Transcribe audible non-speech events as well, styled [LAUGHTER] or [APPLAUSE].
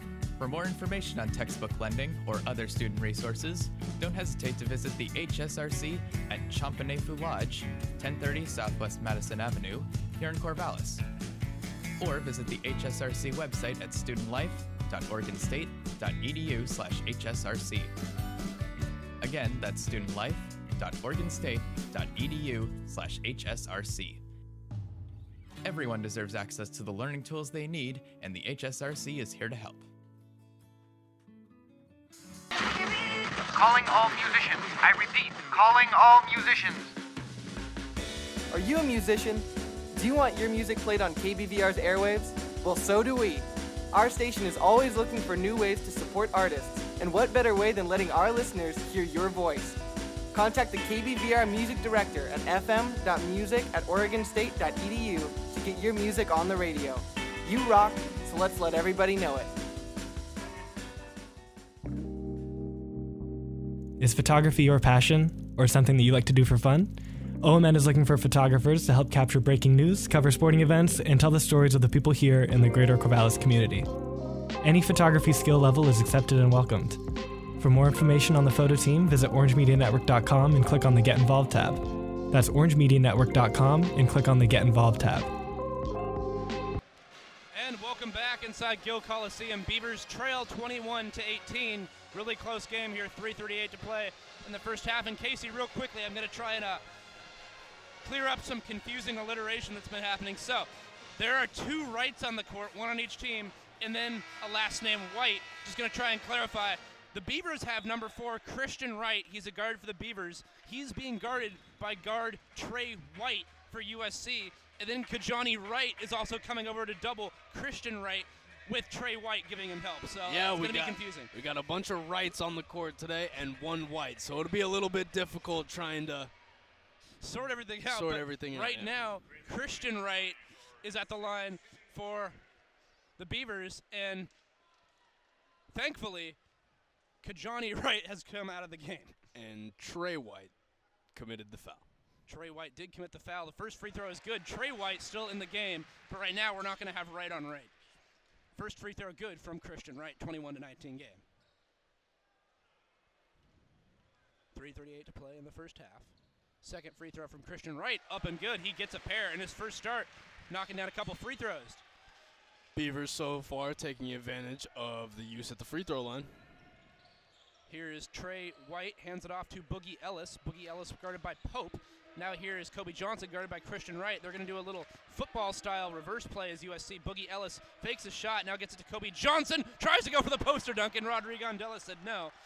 For more information on textbook lending or other student resources, don't hesitate to visit the HSRC at Champinefu Lodge, 1030 Southwest Madison Avenue, here in Corvallis. Or visit the HSRC website at studentlifeoregonstate.edu slash HSRC. Again, that's studentlife.oregonstate.edu slash HSRC. Everyone deserves access to the learning tools they need, and the HSRC is here to help. Calling all musicians. I repeat, calling all musicians. Are you a musician? Do you want your music played on KBVR's airwaves? Well, so do we. Our station is always looking for new ways to support artists, and what better way than letting our listeners hear your voice? Contact the KBVR music director at fm.music at oregonstate.edu to get your music on the radio. You rock, so let's let everybody know it. Is photography your passion or something that you like to do for fun? OMN is looking for photographers to help capture breaking news, cover sporting events, and tell the stories of the people here in the greater Corvallis community. Any photography skill level is accepted and welcomed. For more information on the photo team, visit orangemedianetwork.com and click on the Get Involved tab. That's orangemedianetwork.com and click on the Get Involved tab. And welcome back inside Gill Coliseum. Beavers trail 21 to 18. Really close game here. 3:38 to play in the first half. And Casey, real quickly, I'm going to try and uh, clear up some confusing alliteration that's been happening. So there are two rights on the court, one on each team, and then a last name White. Just going to try and clarify. The Beavers have number four, Christian Wright. He's a guard for the Beavers. He's being guarded by guard Tre White for USC. And then Kijani Wright is also coming over to double Christian Wright with Tre White giving him help. So yeah, it's going to be confusing. we got a bunch of rights on the court today and one white, so it'll be a little bit difficult trying to Sort everything out. Sort everything out, Right now, Christian Wright is at the line for the Beavers, and thankfully, Kijani [LAUGHS] Wright has come out of the game. and Tre White committed the foul. Tre White did commit the foul. The first free throw is good. Tre White still in the game, but right now we're not going to have right on right. First free throw good from Christian Wright, 21 to 19 game. 3:38 to play in the first half. Second free throw from Christian Wright, up and good. He gets a pair in his first start, knocking down a couple free throws. Beavers so far taking advantage of the use at the free throw line. Here is Tre White, hands it off to Boogie Ellis. Boogie Ellis guarded by Pope. Now here is Kobe Johnson guarded by Christian Wright. They're going to do a little football-style reverse play as USC. Boogie Ellis fakes a shot, now gets it to Kobe Johnson. Tries to go for the poster dunk, and Rodrigo Andela said no.